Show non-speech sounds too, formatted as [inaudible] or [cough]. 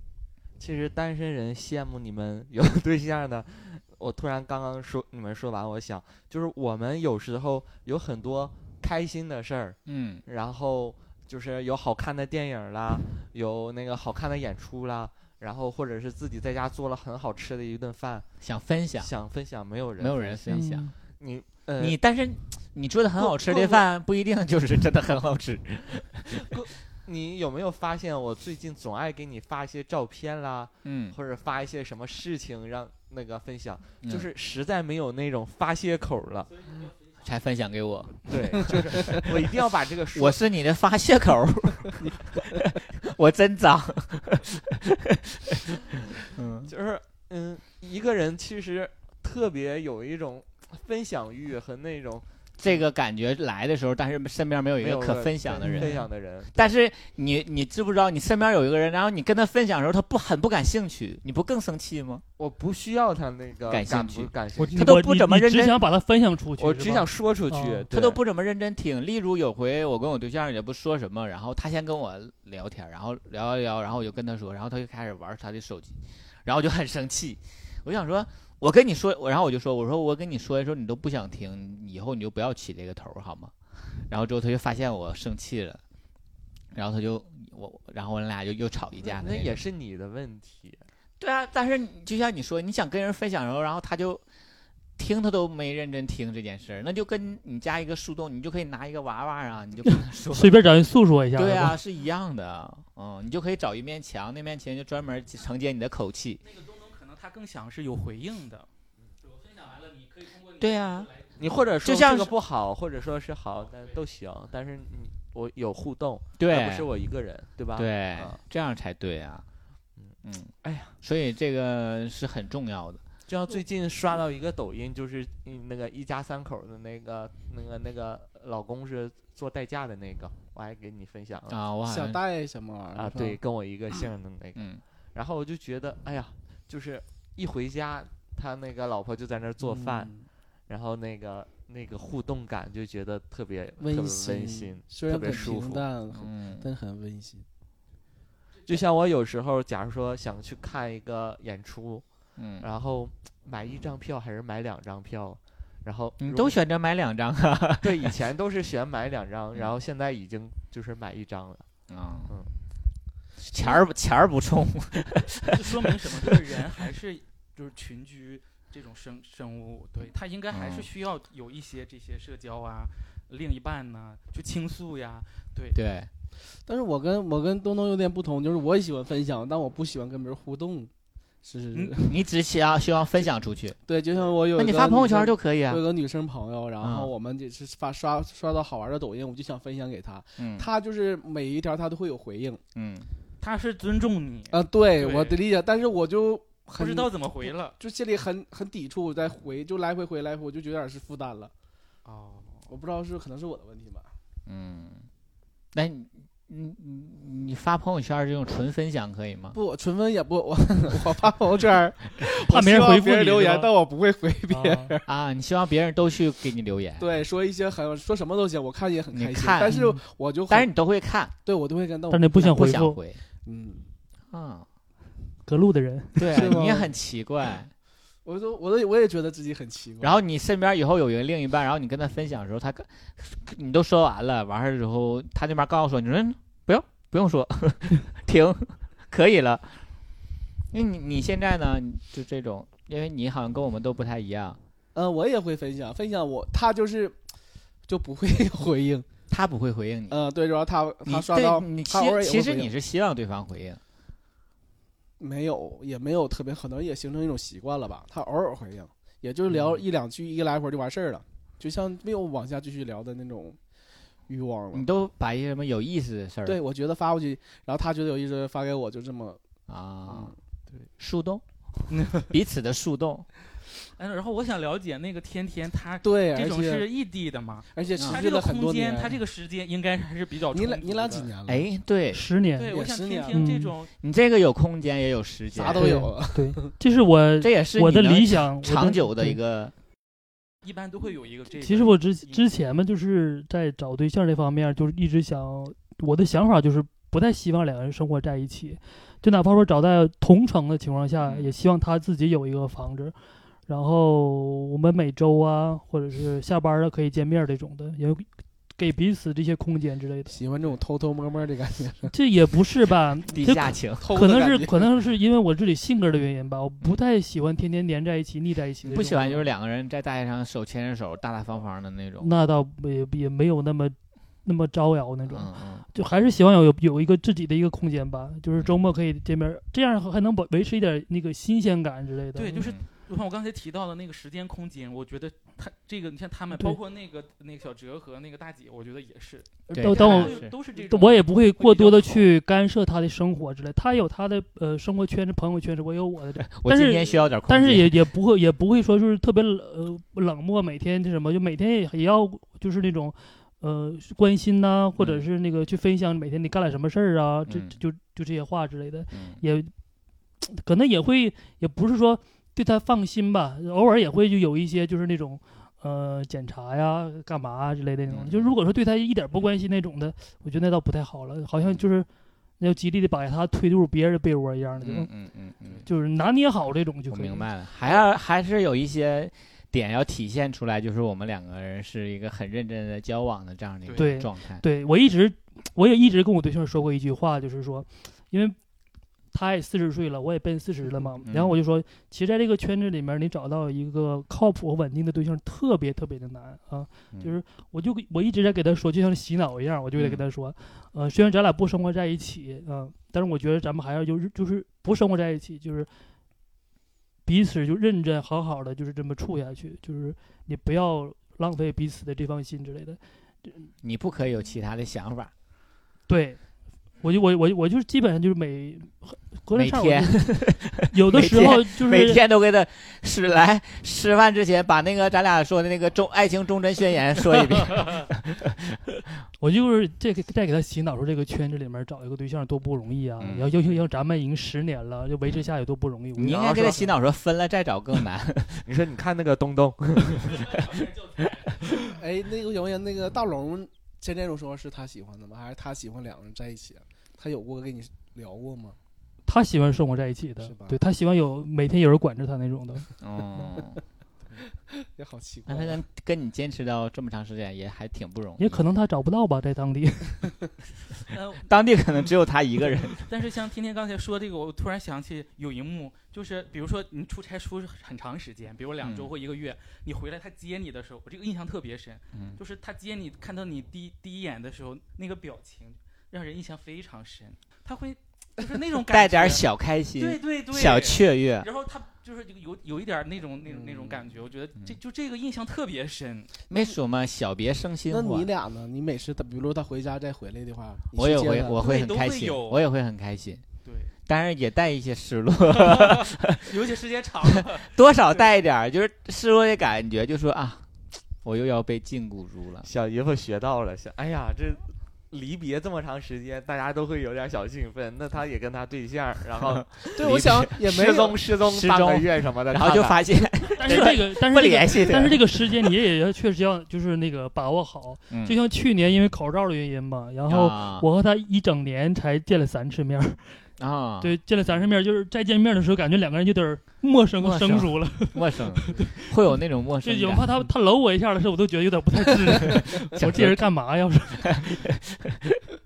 其实单身人羡慕你们有 [laughs] 对象的，我突然刚刚说你们说完，我想就是我们有时候有很多开心的事儿，嗯，然后就是有好看的电影啦，有那个好看的演出啦，然后或者是自己在家做了很好吃的一顿饭，想分享，想分享啊没有人，没有人分享。嗯你呃你但是你做的很不好吃不的不饭不一定就是真的很好吃。你有没有发现我最近总爱给你发一些照片啦，嗯，或者发一些什么事情让那个分享，就嗯是实在没有那种发泄口了。才分享给我。对，就是我一定要把这个说我是你的发泄口儿， [laughs] 我真脏。嗯，就是嗯，一个人其实特别有一种分享欲和那种这个感觉来的时候，但是身边没有一个没有可个分享的对嗯分人。享的人，但是你你知不知道，你身边有一个人，然后你跟他分享的时候，他不很不感兴趣，你不更生气吗？我不需要他那个感感兴不趣感兴我趣，他都我不嗯你怎么你认只真想把它分享出去，我是只吧想说出去哦，他都对不怎么认真听。例如有回我跟我对象也不说什么，然后他先跟我聊天，然后聊一聊，然后我就跟他说，然后他就开始玩他的手机，然后我就很生气。我想说，我跟你说，我然后我就说，我说我跟你说的时候你都不想听，你以后你就不要起这个头儿好吗？然后之后他就发现我生气了，然后他就我，然后我俩就又吵一架那了那那种。也是你的问题。对啊，但是你就像你说，你想跟人分享的时候，然后他就听他都没认真听这件事儿，那就跟你家一个树洞，你就可以拿一个娃娃啊，你就跟他 [laughs] 说， [laughs] 随便找人诉说一下，对是吧，啊，是一样的，嗯，你就可以找一面墙，那面墙就专门承接你的口气，那个东东可能他更想是有回应的。我分享完了，你可以通过你对呀你或者说就像这个是不好，或者说是好，但都行。但是你我有互动，对，而不是我一个人，对吧？对啊，这样才对啊，嗯，哎呀，所以这个是很重要的，就像最近刷到一个抖音，就是嗯那个一家三口的那个那个那个老公是做代驾的那个，我还给你分享了啊，我好小像，戴什么玩意儿啊，是吧对，跟我一个姓儿的那个。嗯，然后我就觉得，哎呀，就是一回家，他那个老婆就在那儿做饭，嗯然后那个那个互动感就觉得特别特别温温馨。虽特然别很舒平服淡，嗯，但很温馨。就像我有时候，假如说想去看一个演出，嗯，然后买一张票还是买两张票，然后你如都果选择买两张啊， [laughs] 对，以前都是选买两张，嗯然后现在已经就是买一张了。啊嗯，钱儿不钱儿不重。这说明什么？就是 [laughs] 人还是就是群居这种生生物，对他应该还是嗯需要有一些这些社交啊，另一半呐，去倾诉呀，对。对，但是我跟我跟东东有点不同，就是我也喜欢分享，但我不喜欢跟别人互动。是是是，你只希望希望分享出去，对，就像我嗯有那一你个发朋友女圈生就可以啊我有。个女生朋友，然后嗯我们就是发刷刷到好玩的抖音，我就想分享给她。嗯她就是每一条她都会有回应。嗯他是尊重你，啊，对对我的理解，但是我就不很知道怎么回了。就心里很很抵触，我在回就来回回来回，我就觉得有点是负担了。哦，我不知道是可能是我的问题吧。嗯，那你你你你发朋友圈这种纯分享可以吗？不，纯分也不 [laughs] 我我发朋友圈儿 [laughs] 怕我没人希望回复别人你留是言吧，但我不会回别人。啊啊，你希望别人都去给你留言， [laughs] 对，说一些很说什么都行，我看也很你开心，看但是嗯我就很但是你都会看，对我都会跟到，但你不想不回想复回嗯，啊？隔路的人，对是啊，吗你也很奇怪。我都我都我也觉得自己很奇怪。然后你身边以后有一个另一半，然后你跟他分享的时候，他跟你都说完了，完事儿之后，他那边告诉我，你说嗯不用不用说， [laughs] 停，可以了。因为你你现在呢，就这种，因为你好像跟我们都不太一样，嗯，我也会分享，分享我他就是就不会 [laughs] 回应，他不会回应你，嗯，对，然后他他你刷对到你其他偶尔也其会实回应你是希望对方回应，没有，也没有特别，可能也形成一种习惯了吧。他偶尔回应，也就聊嗯一两句，一来回就完事儿了，就像没有往下继续聊的那种欲望你嗯了。都把一些什么有意思的事儿对，我觉得发过去，然后他觉得有意思，发给我，就这么，嗯啊，对，树 [laughs] 洞，彼此的树洞，哎，然后我想了解那个天天他对，这而种且是异地的嘛？而且持他续这个了很空多间，年。他这个时间应该还是比较你俩充足你俩的几？年了？，哎，对十年，对，我也想十听年听这嗯种你这个有空间也有时间啥，都对有了。对，这是我这也是我你的能理想，我长久的一。对个，一般都会有一个这个。其实我之嗯之前嘛，就是在找对象这方面，就是一直想我的想法就是不太希望两个人生活在一起，就哪怕说找在同城的情况下，嗯也希望他自己有一个房子，然后我们每周啊，或者是下班了可以见面这种的，也给彼此这些空间之类的。喜欢这种偷偷摸摸的感觉， [laughs] 这也不是 [laughs] 吧？地这下情。偷可的能感是觉可能是因为我自己性格的原因吧，我不太喜欢天天黏在一起、腻在一起那种。不喜欢就是两个人在大街上手牵着手，大大方方的那种。那倒也也没有那么那么招摇那种，嗯嗯，就还是希望有有一个自己的一个空间吧，就是周末可以见面，这样还能保维持一点那个新鲜感之类的。对就是嗯就像我刚才提到的那个时间空间，我觉得他这个，你像他们，对包括那个那个小哲和那个大姐，我觉得也是，对都当当我然就是是都是这都种，我也不会过比较多的好去干涉他的生活之类，他有他的呃生活圈子、朋友圈子，我有我的这，哎我但今是天需要点空间，但是也也不会也不会说就是特别冷呃冷漠，每天这什么就每天也也要就是那种呃关心呐、或者嗯是那个去分享每天你干了什么事儿啊，这嗯就就这些话之类的，嗯也可能也会也不是说对他放心吧，偶尔也会就有一些就是那种呃检查呀、干嘛啊之类的那种。嗯就如果说对他一点不关心那种的，我觉得那倒不太好了，好像就是要极力的把他推入别人的被窝一样的，嗯嗯嗯嗯，就是拿捏好这种就我可以。明。白了，还要还是有一些点要体现出来，就是我们两个人是一个很认真的交往的这样的一对个状态。对我一直我也一直跟我对象说过一句话，就是说，因为。他也四十岁了，我也奔四十了嘛。嗯然后我就说，其实在这个圈子里面，你找到一个靠谱、稳定的对象，特别特别的难啊。嗯就是我就我一直在给他说，就像洗脑一样，我就得给嗯他说，呃，虽然咱俩不生活在一起，嗯、但是我觉得咱们还要就是就是不生活在一起，就是彼此就认真好好的就是这么处下去，就是你不要浪费彼此的这方心之类的。你不可以有其他的想法，对，我就我我我就是基本上就是每隔每天有的每时候就是每天都给他是来吃饭之前把那个咱俩说的那个忠爱情忠贞宣言说一遍。我就是这个再给他洗脑说，这个圈子里面找一个对象多不容易啊！嗯要要要要咱们已经十年了，就维持下有多不容易。我你应该给他洗脑说分了再找更难。 [laughs] 你说你看那个东东， [laughs] 哎，那个谣言，那个大龙前这种说是他喜欢的吗？还是他喜欢两个人在一起？啊他有过跟你聊过吗？他喜欢生活在一起的是吧，对他喜欢有每天有人管着他那种 [laughs] 的。哦，也好奇怪那他啊。能跟你坚持到这么长时间也还挺不容易。也可能他找不到吧，在当 [laughs] 地。呃当地可能只有他 [laughs] 一个人。但是像天天刚才说这个，我突然想起有一幕，就是比如说你出差出很长时间，比如两周嗯或一个月，你回来他接你的时候，我这个印象特别深，嗯就是他接你看到你第一第一眼的时候那个表情，让人印象非常深。他会就是那种感觉，带点小开对心、对对，小雀跃。然后他就是有有一点儿那种那种那种感嗯觉，我觉得这就这个印象特别深。没说嘛，小别胜新那婚你。俩呢？你每次他，比如他回家再回来的话，你我去也接会，他我会对很都开会心，有我也会很开心，对，当然也带一些失落，尤其时间 [laughs] 长了，多少带一点儿，就是失落的感觉，就说啊，我又要被禁锢住了。小姨夫学到了，想，哎呀，这离别这么长时间，大家都会有点小兴奋。那他也跟他对象，然 [laughs] 后对，我想也没失有踪失踪失半个踪月什么的，然后就看看发现但是这个， [laughs] 但不是这个联，系但是的，这个时间你也要确实要就是那个把握好。嗯就像去年因为口罩的原因嘛，然后啊我和他一整年才见了三次面儿。啊，对，见了三次面儿，就是再见面的时候，感觉两个人有点儿陌生和陌生生疏了。陌生，会有那种陌这生有怕感。他他搂我一下的时候，我都觉得有点不太自 [laughs] 然。我这人干嘛呀？我说